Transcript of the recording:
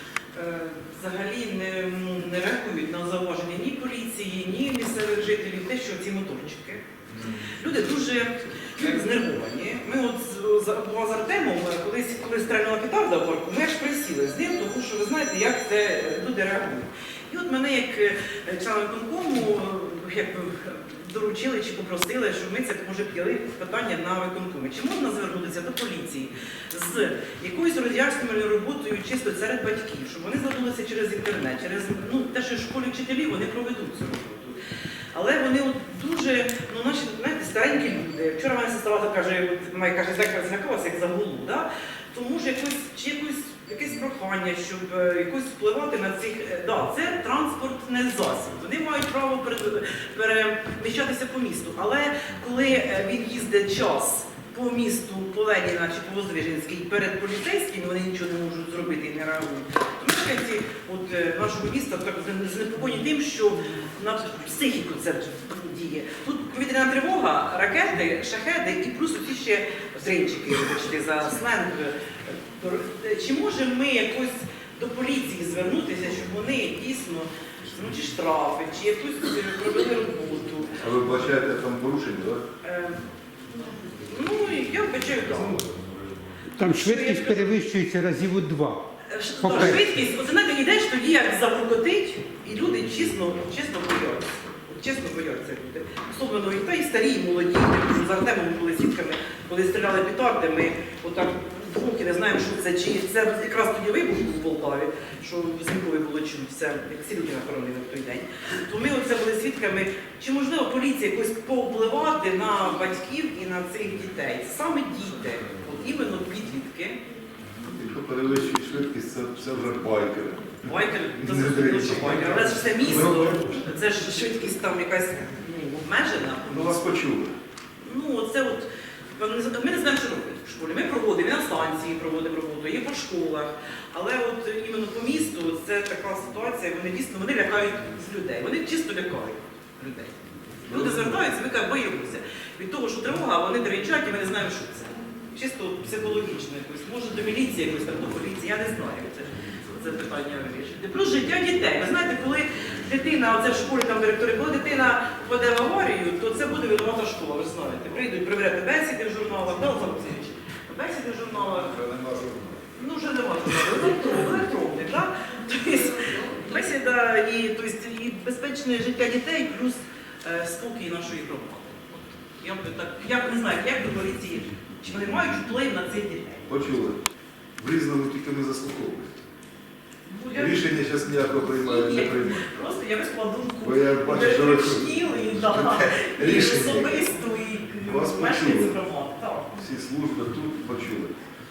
взагалі не, не реагують на зауваження ні поліції, ні місцевих жителів, те, що ці моторчики. Люди дуже знервовані. Ми от з, з, Артемом, колись, коли стрельнула петарда в парку, ми аж присіли з ним, тому що ви знаєте, як це люди реагують. І от мене як е, член виконкому е, доручили чи попросили, щоб ми це може підняли питання на виконкомі. Чи можна звернутися до поліції з якоюсь роз'яснювальною роботою чисто серед батьків, щоб вони звернулися через інтернет, через ну, те, що в школі вчителі вони проведуть цю роботу. Але вони от дуже, ну наші знаєте, старенькі люди. Вчора моя сестра каже, от моя каже, злякалася як загулу. да? тому ж якось чи якось якесь прохання, щоб е, якось впливати на цих. е, Да, це транспортне засіб. Вони мають право перед- переміщатися по місту. Але коли е, він їздить час по місту по Леніна чи по Воздвиженській перед поліцейським, вони нічого не можуть зробити і не реагують. Мешканці от, е, нашого міста так знепокоєні тим, що на психіку це діє. Тут повітряна тривога, ракети, шахеди і плюс оці ще дринчики, вибачте, за сленг. Чи можемо ми якось до поліції звернутися, щоб вони дійсно ну, чи штрафи, чи якусь е, провели роботу? А ви бачаєте там порушення, так? Ну, я вбачаю так. Там швидкість перевищується разів у два. Е, ш- Попередньо. Швидкість, от знаєте, йдеш тоді, як запрокотить, і люди чесно, чесно бояться. Чесно бояться люди. Особливо і та і старі, і молоді. Ми з Артемом були сітками, коли стріляли петарди, ми отак вдвох не знаємо, що це, чи це якраз тоді вибух був в Полтаві, що в Зінкові було чути все, як всі люди нахоронили в той день. То ми оце були свідками, чи можливо поліція якось повпливати на батьків і на цих дітей. Саме діти, от іменно підлітки. Якщо перевищує швидкість, це, це вже байкери. байкер, Не зрозуміло, дрейф. що байкер. Але ж все місто, це ж швидкість там якась ну, обмежена. Ну вас почули. Ну, це от ми не знаємо, що робити школі. Ми проводимо і на станції, проводимо роботу, і по школах. Але от іменно по місту це така ситуація, вони дійсно вони лякають людей. Вони чисто лякають людей. Люди звертаються, ми кажуть, боїмося. Від того, що тривога, вони дричать, і ми не знаємо, що це. Чисто психологічно якось. Може до міліції якось там до поліції, я не знаю. Це, це питання вирішити. Плюс життя дітей. Ви знаєте, коли дитина, оце в школі там директори, коли дитина впаде в аварію, то це буде винувата школа, ви знаєте. Прийдуть перевіряти бесіди в журналах, да, Олександр Олексійович? Бесіди в журналах, ну вже не можна, електронний, так? Тобто бесіда і, тобто, і безпечне життя дітей плюс е, спокій нашої громади. От, Я б так, я б не знаю, як до поліції, чи вони мають вплив на цих дітей. Почули. В різному тільки ми заслуховуємо. Ну, я- Рішення зараз ніякого приймає не приймає. Просто я думку. Бо я бачу, що ви шкіли, і, да, і Рішення. особисто, і Вас мешканці почули. громад. Так. Всі служби тут почули.